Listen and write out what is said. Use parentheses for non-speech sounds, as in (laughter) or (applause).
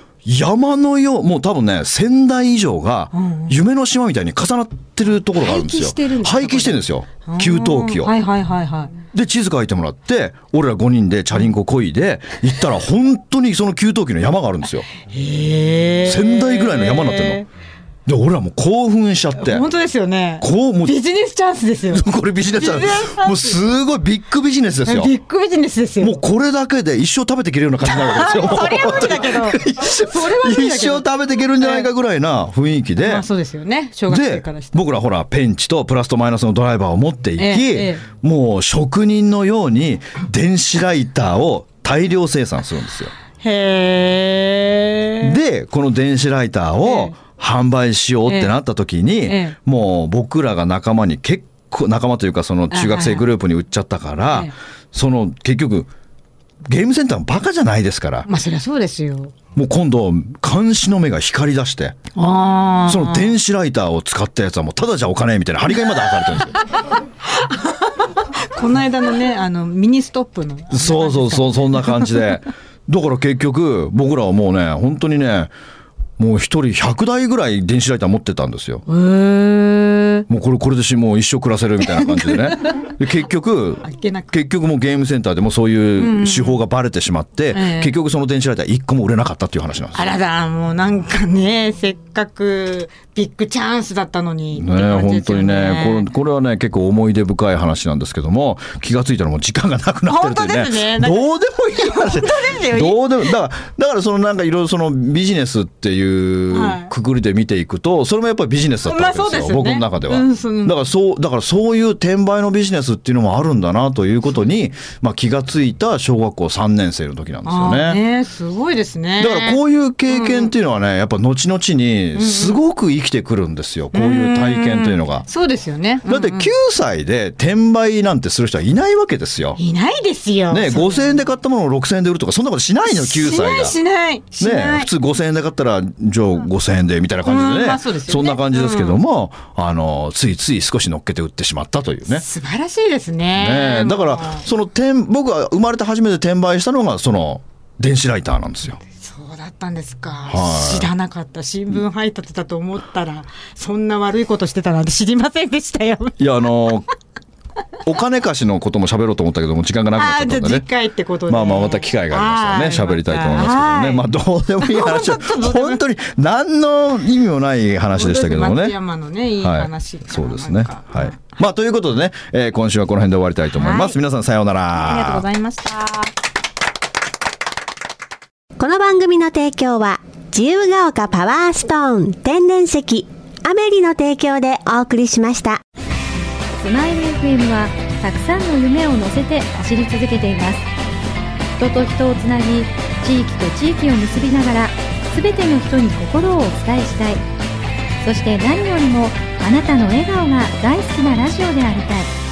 山のようもう多分ね1000台以上がうんうん夢の島みたいに重なってるところがあるんですよ廃棄してるんですか廃棄してるんですよ給湯器をはいはいはいはいで地図書いてもらって俺ら5人でチャリンコこいで行ったら本当にその給湯器の山があるんですよへえ1000台ぐらいの山になってるので俺らもう興奮しちゃって本当ですよねこうもうビジネスチャンスですよこれビジネスだ (laughs) ビジネスだもうすごいビッグビジネスですよビッグビジネスですよもうこれだけで一生食べていけるような感じになるわけで (laughs) すよそれは無理だ (laughs) けど一生それは無理だけど一生食べていけるんじゃないかぐらいな雰囲気で、まあそうですよね小学生でからして僕らほらペンチとプラスとマイナスのドライバーを持っていき、ええええもう職人のように電子ライターを大量生産するんですよ。へえでこの電子ライターえをえ販売しようってなった時に、ええもう僕らが仲間に結構仲間というかその中学生グループに売っちゃったから、ええその結局ゲームセンターもバカじゃないですから、まあそりゃそうですよ。もう今度、監視の目が光り出して、ああ。その電子ライターを使ったやつはもうただじゃお金みたいな張り紙まで貼られてるんですよ。この間のね、あのミニストップの。 (laughs) そうそうそう、そんな感じで。だから結局、僕らはもうね、本当にね、もう一人100台ぐらい電子ライター持ってたんですよ。へえ。もうこれ、これでし、もう一生暮らせるみたいな感じで (laughs) ね。で結局あっけなく、結局もうゲームセンターでもそういう手法がバレてしまっえて、え結局その電子ライター一個も売れなかったっていう話なんですあらだ、もうなんかね、せっかくビッグチャンスだったのに。ねえ本当にねこれ、これはね、結構思い出深い話なんですけども、気がついたらもう時間がなくなってるとい本う当ですねね、なんかどうでもいい話、すよどうでも、だから、だからそのなんかいろいろそのビジネスっていはういくくりで見ていくと、それもやっぱりビジネスだったわけですよ、まあそうですよね僕の中では、うんそのだからそう。だからそういう転売のビジネスっていうのもあるんだなということに、まあ、気がついた小学校3年生の時なんですよあーねすごいですね。だからこういう経験っていうのはね、やっぱ後々にすごく生きてくるんですよ、こういう体験というのが。そうですよね。だって9歳で転売なんてする人はいないわけですよ。いないですよ。ね、5000円で買ったものを6000円で売るとか、そんなことしないの、9歳が。しないしないしない。ね、普通5000円で買ったら、じゃあ5000円でみたいな感じでうんね、まあそうですよねんな感じですけども、あの、ついつい少し乗っけて売ってしまったというね。素晴らしいですね。ねだからもう、その転、僕が生まれて初めて転売したのが、その、電子ライターなんですよ。そうだったんですか、はい知らなかった新聞配達だと思ったら、そんな悪いことしてたなんて知りませんでしたよ。いや、(laughs) あの、お金貸しのことも喋ろうと思ったけども、時間がなくなっちあゃあっじたゃんあで次ね。回ってことでまあまあまた機会がありましたらね喋りたいと思いますけどねまああ (laughs) どうでもいい話本当本当に何の意味もない話でしたけども松ね。山のねいいはい、話からそうですね。なんかはい。まあということでね、えー今週はこの辺で終わりたいと思います。はい皆さんさようなら。ありがとうございました。この番組の提供は自由が丘パワーストーン天然石アメリの提供でお送りしましたスマイル FM はたくさんの夢を乗せて走り続けています人と人をつなぎ地域と地域を結びながら全ての人に心をお伝えしたいそして何よりもあなたの笑顔が大好きなラジオでありたい